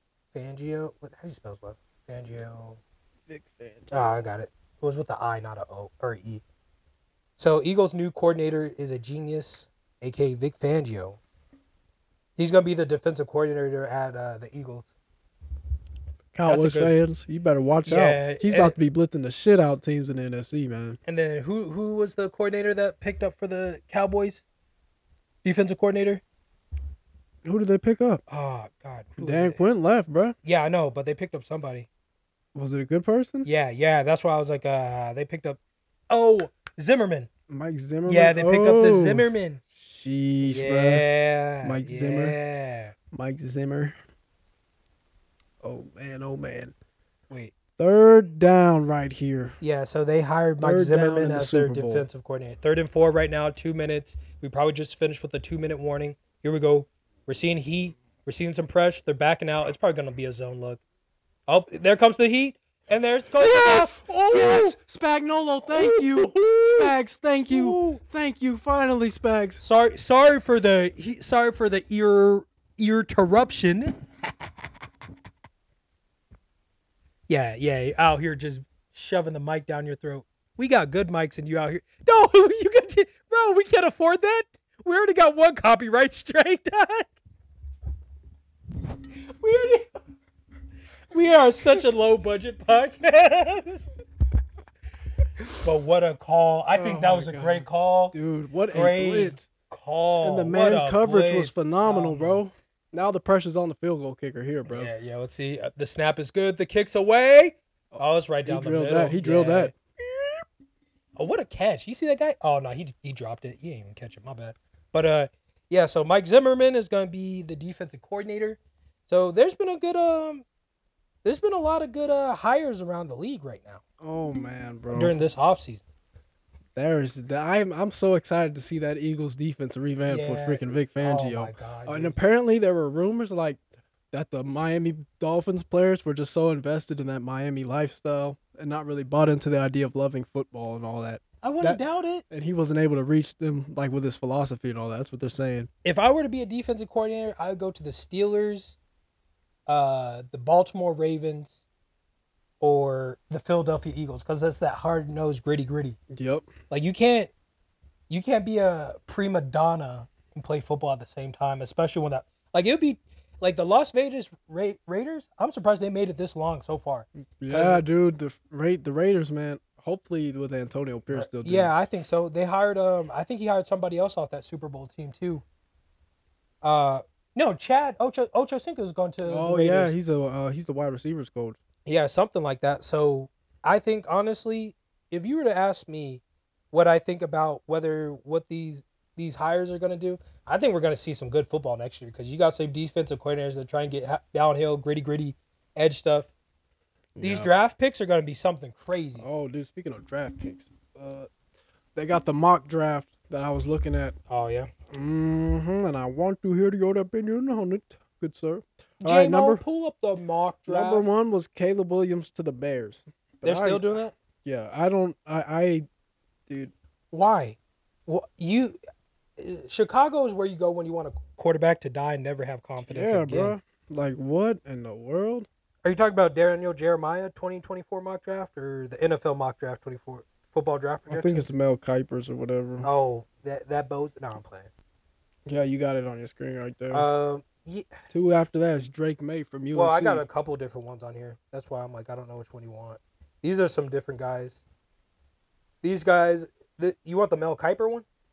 Fangio. What, how do you spell his last? Fangio. Big Fangio. Ah, I got it. It was with the I, not a O or E. So Eagles' new coordinator is a genius, aka Vic Fangio. He's gonna be the defensive coordinator at uh, the Eagles. Cowboys that's a good- fans, you better watch Yeah, eh. out. He's and- about to be blitzing the shit out teams in the NFC, man. And then who who was the coordinator that picked up for the Cowboys? Defensive coordinator. Who did they pick up? Oh God. who was Dan it? Quinn left, bruh. Yeah, I know, but they picked up somebody. Was it a good person? Yeah, yeah. That's why I was like, uh, they picked up. Oh, Zimmerman. Mike Zimmerman. Yeah, they picked up the Oh, Zimmerman. Sheesh, bruh. yeah, Mike Zimmer. Yeah. Mike Zimmer. Oh man, oh man. Wait. Third down right here. Yeah, so they hired Mike Third down in Zimmerman the as their Super Bowl. defensive coordinator. Third and four right now, two minutes. We probably just finished with a two minute warning. Here we go. We're seeing heat. We're seeing some pressure. They're backing out. It's probably gonna be a zone look. Oh, there comes the heat, and there's goes Yes! the ball. Yes! Spagnolo, thank you. Spags, thank you. Ooh. Thank you. Finally, Spags. Sorry, sorry for the he- sorry for the ear ear interruption. yeah, yeah, out here just shoving the mic down your throat. We got good mics, and you out here. No, you got your- bro. We can't afford that. We already got one copyright strike. we already, we are such a low budget podcast. but what a call! I think Oh that my was a God. great call Dude, what a Great blitz. call. And the What man a coverage was blitz. phenomenal, Um, bro. Now the pressure's on the field goal kicker here, bro. Yeah, yeah. Let's see. Uh, The snap is good. The kick's away. Oh, it's right He down the drilled middle. that. He drilled Yeah. that. Oh, what a catch! You see that guy? Oh no, he he dropped it. He didn't even catch it. My bad. But uh, yeah. So Mike Zimmerman is going to be the defensive coordinator. So there's been a good um, there's been a lot of good uh hires around the league right now Oh man, bro. during this offseason. There's the, I'm I'm so excited to see that Eagles defense revamp with Yeah. freaking Vic Fangio. Oh my god. and dude. apparently there were rumors like that the Miami Dolphins players were just so invested in that Miami lifestyle and not really bought into the idea of loving football and all that. I wouldn't that- doubt it. And he wasn't able to reach them like with his philosophy and all that. That's what they're saying. if I were to be a defensive coordinator, I would go to the Steelers, uh, the Baltimore Ravens, or the Philadelphia Eagles because that's that hard nosed, gritty, gritty. Yep. Like you can't, you can't be a prima donna and play football at the same time, especially when that like it would be like the Las Vegas Ra- Raiders. I'm surprised they made it this long so far. Yeah, dude. The Ra- the Raiders, man. Hopefully with Antonio Pierce still. doing Yeah, I think so. They hired um I think he hired somebody else off that Super Bowl team too. Uh no, Chad Ocho Ocho Cinco's going to the Oh Raiders. yeah, he's a uh, he's the wide receivers coach. Yeah, something like that. So I think honestly, if you were to ask me what I think about whether what these these hires are going to do, I think we're going to see some good football next year because you got some defensive coordinators that try and get ha- downhill, gritty, gritty, edge stuff. These Yeah. draft picks are going to be something crazy. Oh, dude. Speaking of draft picks, uh, they got the mock draft that I was looking at Oh yeah, Mm-hmm, and I want to hear your opinion on it, good sir. All right, J-Mo, number pull up the mock draft. number one was Caleb Williams to the Bears. But They're I- still doing that. Yeah, I don't. I, I dude, Why? Well, you Chicago is where you go when you want a quarterback to die and never have confidence yeah, again. bro. Like, what in the world? Are you talking about Daniel Jeremiah 2024 mock draft or the NFL mock draft 24 football draft I projection? think it's Mel Kuypers or whatever. oh, that that bodes. No, I'm playing. Yeah, you got it on your screen right there. Um, ye- Two after that is Drake May from UNC. well, I got a couple different ones on here. That's why I'm like, I don't know which one you want. These are some different guys. These guys, th- you want the Mel Kiper one?